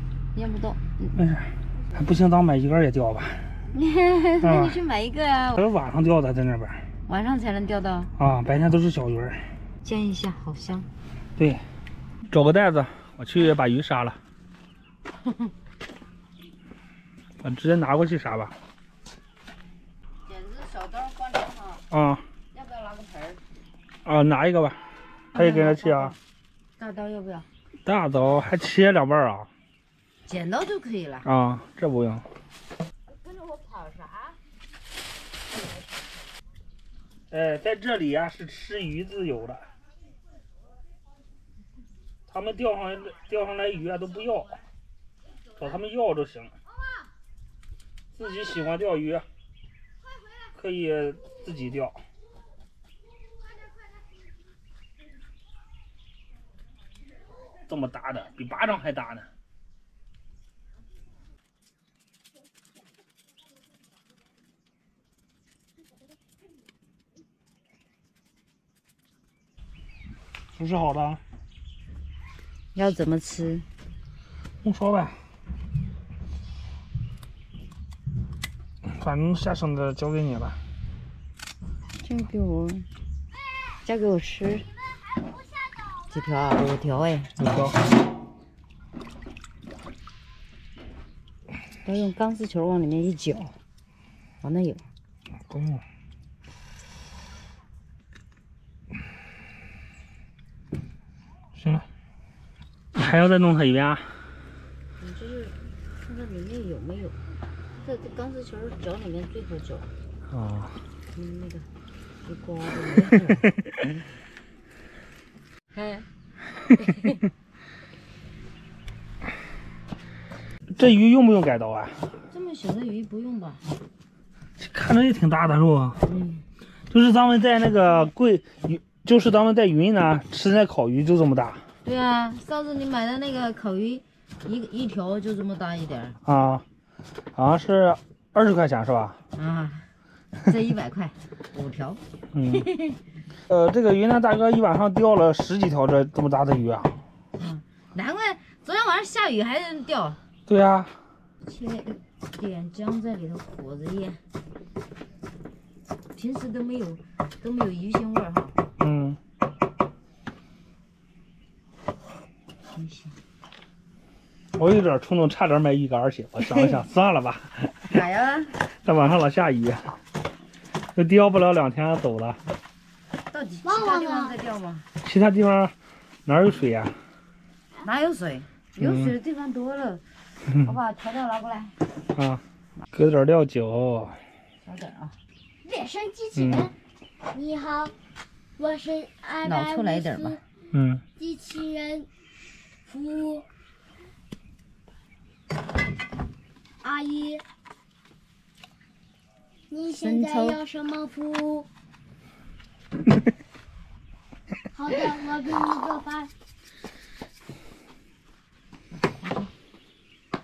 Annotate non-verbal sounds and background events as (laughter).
腌不动。没事，还不行，咱买一根也钓吧。(laughs) 那你去买一个呀。这是晚上钓的，在那边。晚上才能钓到。啊，白天都是小鱼儿。煎一下，好香。对，找个袋子，我去把鱼杀了。我 (laughs) 直接拿过去杀吧。剪子、小刀放两好。啊。啊，拿一个吧。可以跟着切啊。大刀要不要？大刀还切两半啊？剪刀就可以了。啊，这不用。跟着我跑啥？哎，在这里呀是吃鱼自由的。他们钓上钓上来鱼啊都不要，找他们要就行。自己喜欢钓鱼，可以自己钓。这么大的，比巴掌还大呢。收拾好了。要怎么吃？用烧呗。反正下剩的交给你了。交给我，交给我吃。几条啊？五条哎。五条。要用钢丝球往里面一搅，往那有。不用。行了。还要再弄它一遍啊？你就是看看里面有没有。这这钢丝球搅里面最好搅。哦。嗯，那个一刮的。(laughs) 哎。(laughs) 这鱼用不用改刀啊？这么小的鱼不用吧？看着也挺大的，是吧？嗯。就是咱们在那个贵云，就是咱们在云南吃那烤鱼就这么大。对啊，上次你买的那个烤鱼，一一条就这么大一点儿啊，好像是二十块钱是吧？啊，这一百块五条，嗯，(laughs) 呃，这个云南大哥一晚上钓了十几条这这么大的鱼啊？难怪昨天晚上下雨还能钓。对呀、切点姜在里头裹着腌，平时都没有都没有鱼腥味儿哈。嗯。我有点冲动，差点买鱼竿去。我想了想，(laughs) 算了吧，咋呀？(laughs) 这晚上老下雨，这钓不了两天走了。其他地方呢在钓吗？其他地方哪有水呀、哪有水？有水的地方多了。我把调料拿过来，啊？搁点料酒，小点啊。变身机器人，你好，我是阿脑出来一点吧嗯，机器人服务阿姨，你现在要什么服务？(laughs) 好的，我给你做饭。